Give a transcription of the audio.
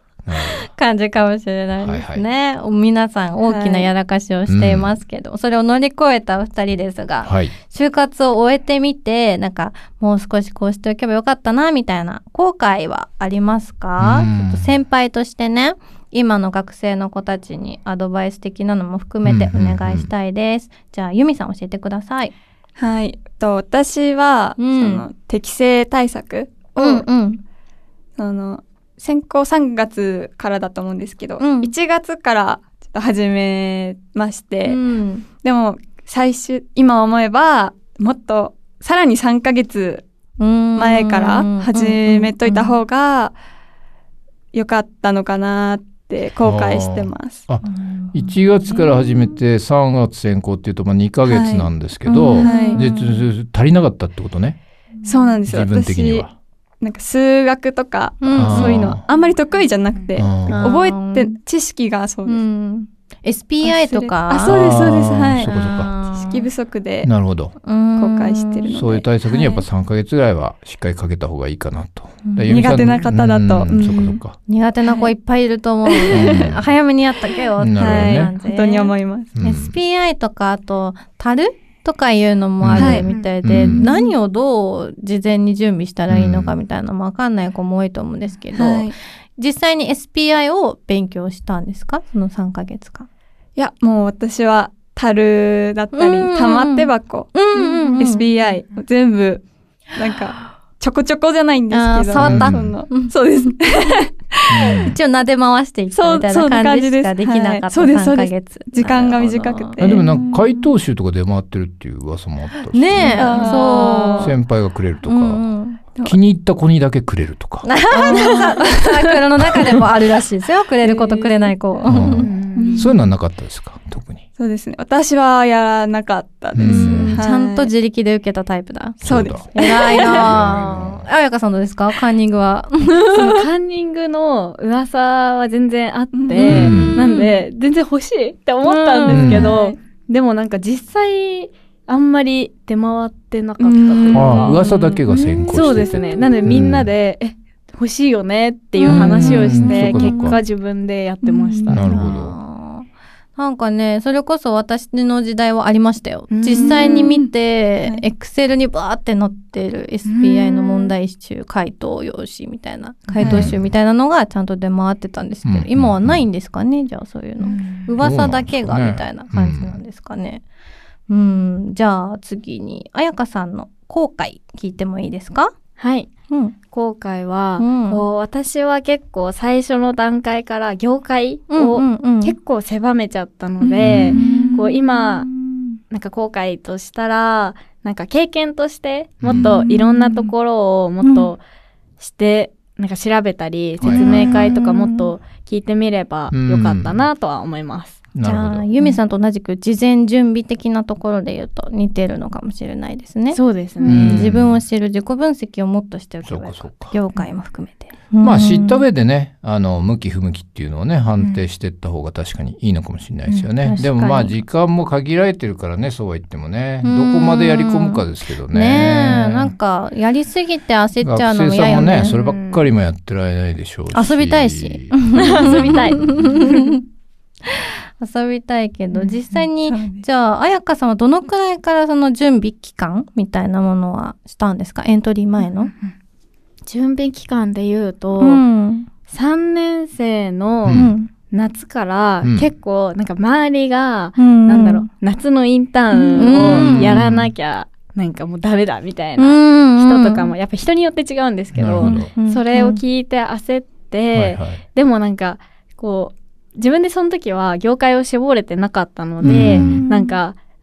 感じかもしれないですね、皆さん大きなやらかしをしていますけど、それを乗り越えたお二人ですが、はい。就活を終えてみてなんかもう少しこうしておけばよかったなみたいな後悔はありますかうんちょっと先輩としてね今の学生の子たちにアドバイス的なのも含めてお願いしたいです、じゃあ由美さん教えてくださいはい。と、私は、うんその、適正対策を、うんその、先行3月からだと思うんですけど、うん1月からちょっと始めまして、うんでも、最終、今思えば、もっと、さらに3ヶ月前から始めといた方が良かったのかなって後悔してます。 1月から始めて3月選考っていうとまあ2ヶ月なんですけど、うんはいでつ足りなかったってことねそうなんですよ。自分的に私、は。なんか数学とか、あーそういうのあんまり得意じゃなくて、うん覚えて、知識がそううです。ん SPI とかあそうですそうですあーはいそこそこ。知識不足で、なるほど。後後悔してるのそういう対策にやっぱ3ヶ月ぐらいはしっかりかけた方がいいかなと。だからんゆみさん苦手な方だとうんうんそっかそっか。苦手な子いっぱいいると思うので、うん早めにやったけよってなるほどねはい、本当に思いいます。うん SPI とかあと樽とかいうのもあるみたいで、はいうん何をどう事前に準備したらいいのかみたいなのも分かんない子も多いと思うんですけど、はい。い実際に SPI を勉強したんですかその3ヶ月間。や、もう私は、樽だったうんり、玉手箱、うんうんうん SBI、全部、なんか、ちょこちょこじゃないんですあーけど、触ったそのうんそうですね。うん一応撫で回していったみたいそうそなんな感じ感じしですかできなかはっいたそうです3そうヶです月。時間が短くてあでもなんか解答集とか出回ってるっていう噂もあったしねえ、あーそう。先輩がくれるとか、うんうん気に入った子にだけくれる とか、サークルの中でもあるらしいですよ。くれることくれない子。うんうんそういうのはなかったですか特にそうですね。私はやらなかったです。うんはいちゃんと自力で受けたタイプだ。そうですだ偉いな あやかさんどうですかカンニングは。そのカンニングの噂は全然あって、んなんで、全然欲しいって思ったんですけど、でもなんか実際、あんまり出回ってなかったといううんあかあ、噂だけが先行しててそうですね。なんでみんなで、え、欲しいよねっていう話をして、うんそうかそうか結果自分でやってましうた。なるほどど。なんかね、それこそ私の時代はありましたよ。うん実際に見てはい、エクセルにバーって載ってる SPI の問題集、回答用紙みたいな、回答集みたいなのがちゃんと出回ってたんですけど、うん今はないんですかねじゃあそういうの。噂だけがどうなんみですたかいねな感じなんですかね。うん、じゃあ次に、彩香さんの後悔聞いてもいいですかはい。うん。後悔は、うんこう私は結構最初の段階から業界うをんうん結構狭めちゃったので、うんこう今なんか後悔としたら、なんか経験としてもっといろんなところをもっとして、なんか調べたり、はい説明会とかもっと聞いてみればよかったなとは思います。じなるゃあ、ほどゆみさんと同じく事前準備的なところで言うと似てるのかもしれないですね。そうですうね。ん自分を知る自己分析をもっとしておけばよそかうった。かそうか業界も含めて。まあ知ったで上でねあの向き不向きっていうのをね判定していった方が確かにいいのかもしれないですよね、うん確かでにもまあ時間も限られてるからねそうは言ってもねうどんこまでやり込むかですけどねねえ、なんかやりすぎて焦っ学ちゃうのも生嫌さんよもねね。そればっかりもやってられないでしょうし遊びたい し遊び たい。遊びたいけど、実際にそうねじゃあ、彩香さんはどのくらいからその準備期間みたいなものはしたんですかエントリー前の。準備期間で言うと、ん。 3年生うのうん。夏からうん結構なんか周りが、ななんだろう、夏のインターンをやらなきゃなんかもうダメだみたいな人とかもやっぱ人によって違うんですけど、なるほそれを聞いて焦って、はいはいでもなんかこう自分でその時は業界を絞れてなかったので、うんなんか